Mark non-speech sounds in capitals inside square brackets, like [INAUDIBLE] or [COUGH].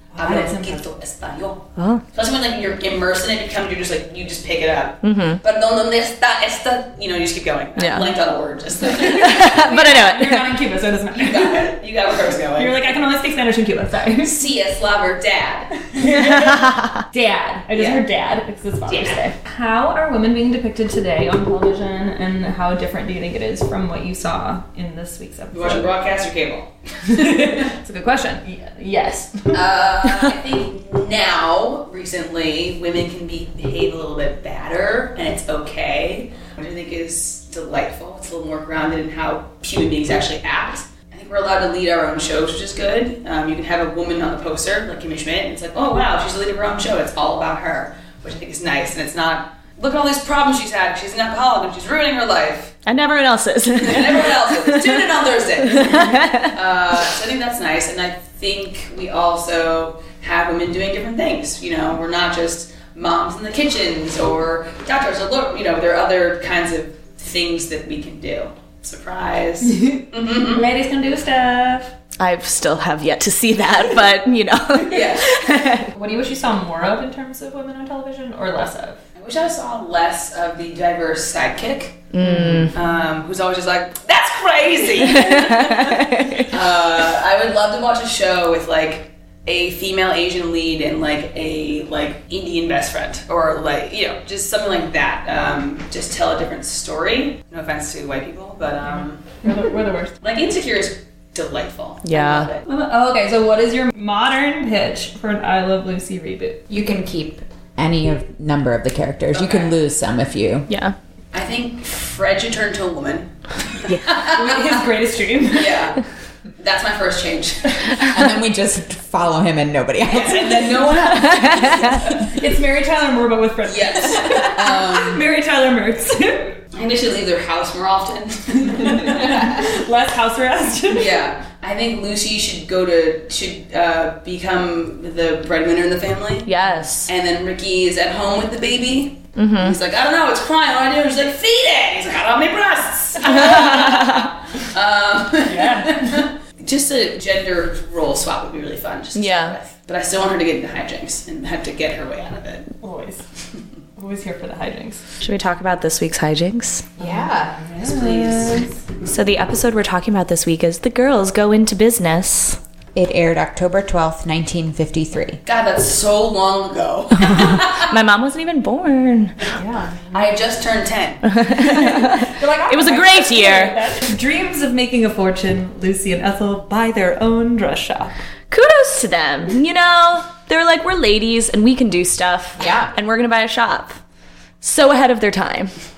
that's un impressive. poquito español. Oh. Especially when like you're immersed in it, you come, you're just like you just pick it up. Mm-hmm. But no, no, esta, esta, you know, you just keep going. I Yeah. Blanked on a word. Just you But I You're know it. not in Cuba, so it doesn't matter. got it. You got where I was going. You're like, I can only speak Spanish in Cuba. Sorry. See, es la verdad. [LAUGHS] Dad. I just Yeah. heard dad because it's Father's Dad. Day. How are women being depicted today on television, and how different do you think it is from what you saw in this week's You watching episode? broadcast or cable? It's a good question. Y- yes. Uh, I think now, recently, women can be behave a little bit better, and it's okay. Which I think is delightful. It's a little more grounded in how human beings actually act. I think we're allowed to lead our own shows, which is good. Um, you can have a woman on the poster, like Kimmy Schmidt, and it's like, oh wow, she's the lead of her own show. It's all about her, which I think is nice, and it's not. Look at all these problems she's had. She's an alcoholic and she's ruining her life. And everyone [LAUGHS] else's. [LAUGHS] And everyone else is. Tune in on Thursday. Uh, so I think that's nice, and I think we also have women doing different things. You know, we're not just moms in the kitchens or doctors. Or look, you know, there are other kinds of things that we can do. Surprise! [LAUGHS] [LAUGHS] Ladies can do stuff. I still have yet to see that, but you [LAUGHS] know. yeah, What do you wish you saw more of in terms of women on television, or less of? I wish I saw less of the diverse sidekick, um, who's always just like, "That's crazy." uh, I would love to watch a show with like a female Asian lead and like a like Indian best friend or like you know just something like that. Um, just tell a different story. No offense to white people, but um, We're the, we're the worst. like Insecure is delightful. I Yeah. love it. Oh, okay, so what is your modern pitch for an I Love Lucy reboot? You can keep any of number of the characters. You can lose some if you. yeah. I think Fred should turn to a woman. His greatest dream. Yeah, that's my first change. And then we just follow him and nobody else. and then no one else. [LAUGHS] It's Mary Tyler Moore, but with Fred. Yes. Mary Tyler Mertz. I think they should leave their house more often. [LAUGHS] [LAUGHS] Less house arrest. [LAUGHS] yeah, I think Lucy should go to should uh, become the breadwinner in the family, Yes. and then Ricky is at home with the baby. Mm-hmm. He's like, I don't know, it's crying. What do I do? She's like, feed it. He's like, I don't have any breasts. um, Yeah. [LAUGHS] just a gender role swap would be really fun. Just to Yeah. start with. But I still want her to get into hijinks and have to get her way out of it. Always. Always here for the hijinks. Should we talk about this week's hijinks? Yeah. Yes, please. So the episode we're talking about this week is The Girls Go Into Business. [LAUGHS] It aired October 12th, 1953. God, that's so long ago. My mom wasn't even born. Yeah. I had just turned 10. It was a great year. Dreams of making a fortune, Lucy and Ethel buy their own dress shop. Kudos to them. You know, they were like, we're ladies and we can do stuff. Yeah. And we're going to buy a shop. so ahead of their time.